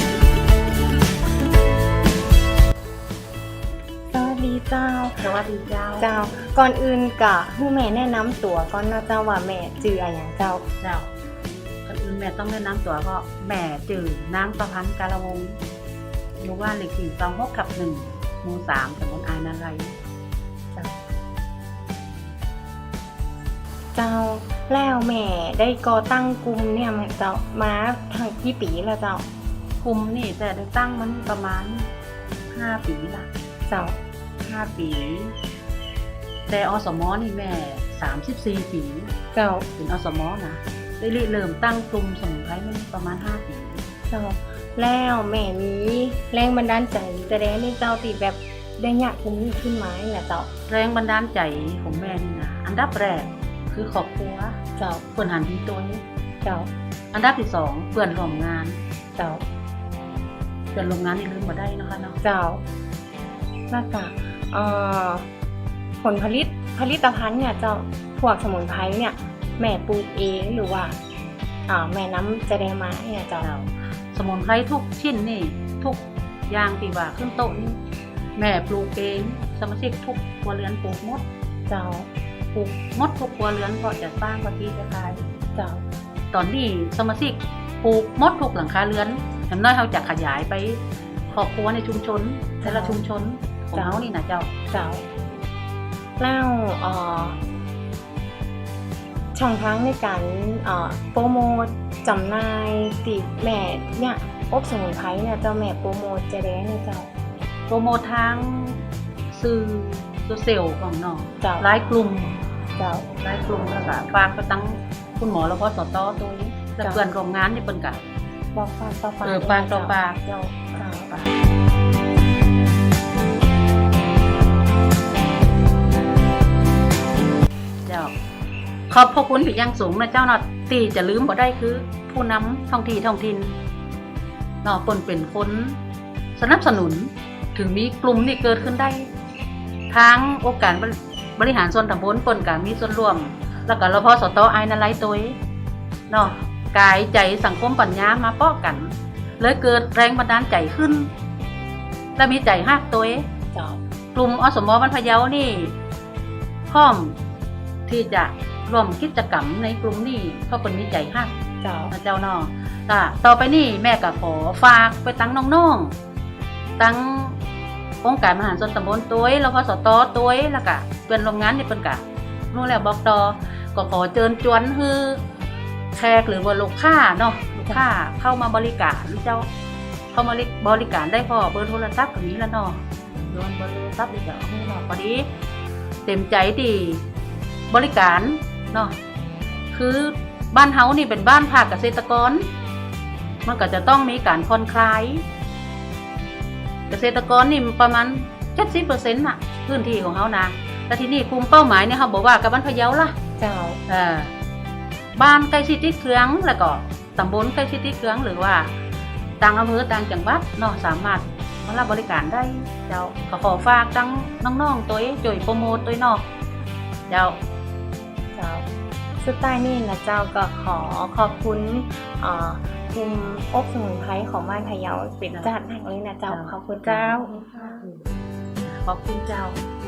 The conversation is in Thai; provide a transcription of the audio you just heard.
สวัสดีเจ้าสวัสดีเจ้า เจ้า ก่อนอื่นกะผู้แม่แนะนำตัวก่อนนะเจ้าว่าแม่จื่ออะไรอย่างเจ้า เจ้าคนอื่น แม่ต้องแนะนำตัวก็แม่จื่อนางประพันธ์กาลวงศ์อยู่ว่านเลขที่สองหกขับหนึ่งหมู่สามตำบลอายนาไรเจ้าเจ้าแล้วแม่ได้ก่อตั้งกลุ่มเนี่ยมันเจ้ามาทางกี่ปีแล้วเจ้าคุมนี่แต่ได้ตั้งมันประมาณห้าปีละเจ้าห้าปี แต่อสมนี่แม่สามสิบสี่ปี เจ้าเป็นอสมนะ ได้ริเริ่มตั้งกลุ่มสมุนไพรมันประมาณห้าปีเจ้าแล้วแม่มีแรงบันดาลใจแต่แดนี่เจ้าตีแบบได้อยากกลุ่มนี้ขึ้นมาเนี่ยเจ้าแรงบันดาลใจของแม่นี่นะอันดับแรกคือครอบครัวเจ้าเพื่อนหันที่ตัวนี้เจ้าอันดับที่สองเพื่อนร่วมงานเจ้าเพื่อนร่วมงานนี่ลืมมาได้เนาะคะเนาะเจ้าแล้วก็เอ่อผลผลิตผลิตภัณฑ์เนี่ยเจ้าพวกสมุนไพรเนี่ย แม่ปลูกเองหรือว่าอ่าแม่น้ำจะได้มาเนี่ยเจ้าเราสมุนไพรทุกชิ้นนี่ทุกอย่างที่ว่าขึ้นโต๊ะนี่แม่ปลูกเองสมาชิกทุกครัวเรือนปลูกหมด เจ้าปลูกหมดทุกครัวเรือนเพราะจะสร้างประเทศจะขายเจ้าตอนนี้สมาชิกปลูกหมดทุกหลังคาเรือนอย่างน้อยเขาจะขยายไปครอบครัวในชุมชนแต่ละชุมชนของเขานี่นะเจ้าเจ้าแล้วเอ่อ ช่องทางในการเอ่อโปรโมทจำหน่ายติแม่เนี่ยอบสมุนไพรเนี่ยเจ้าแม่โปรโมทจะได้เนี่ยเจ้าโปรโมททางสื่อโซเชียลของเนาะเจ้าหลายกลุ่มเจ้าหลายกลุ่มแล้วก็ฝากไปตั้งคุณหมอแล้วก็สตอตัวนี้แล้วจ้ะเพื่อนโรงงานนี่เปิ้นกะบอกปากต่อปากเออปากต่อปากเจ้าเจ้าเขอบพระคุณเป็นอย่างสูงนะเจ้าเนาะตีจะลืมบ่ได้คือ ผู้นำท้องที่ท้องถิ่นนาะเปิ้นเป็นคนสนับสนุนถึงมีกลุ่มนี่เกิดขึ้นได้ทางโอกาสบริหารส่วนตำบลปนก็มีส่วนร่วม แล้วก็รพสตอไอนาไลตัวเองเนาะกายใจสังคมปัญญามาป้อกัน เลยเกิดแรงบันดาลใจขึ้น และมีใจฮักตัวกลุ่มอสมบรรพเยานี่พร้อมที่จะ ร่วมกิจกรรมในกลุ่มนี้เพราะเป็นมีใจฮักเจ้านะเจ้าเนาะก็ต่อไปนี่แม่ก็ขอฝากไปตั้งน้องๆตั้งองค์การมหาส่วนตำบลตัวเองแล้วก็สตอตัวเองแล้วก็เป็นโรงงานนี่เป็นกะรู้แล้วบอกต่อก็ขอเชิญชวนคือแขกหรือว่าลูกค้าเนาะลูกค้าเข้ามาบริการเจ้า เข้ามาบริการได้พอเบอร์โทรศัพท์ก็มีแล้วเนาะโดนเบอร์โทรศัพท์ดีกว่าให้เนาะพอดี เต็มใจดีบริการ เนาะคือบ้านเฮานี่เป็นบ้านภาคเกษตรกร มันก็จะต้องมีการผ่อนคลาย เกษตรกรนี่ประมาณ70%น่ะพื้นที่ของเขานะแต่ที่นี่กลุ่มเป้าหมายเนี่ยเขาบอกว่ากับบ้านพะเยาล่ะเจ้าเอ่อบ้านใกล้ชิดที่เครื่องแล้วก็ตำบลใกล้ชิดที่เครื่องหรือว่าต่างอำเภอต่างจังหวัดเนาะสามารถมารับบริการได้เจ้าขอขอฝากทั้งน้องๆตัวเองจ่วยโปรโมทตัวเนาะเจ้า เจ้า สุดท้ายนี่นะเจ้าก็ขอขอบคุณเอ่อกลุ่มอบสมุนไพรของบ้านพะเยาเป็นจัดหนักเลยนะเจ้าขอบคุณเจ้า ขอบคุณเจ้า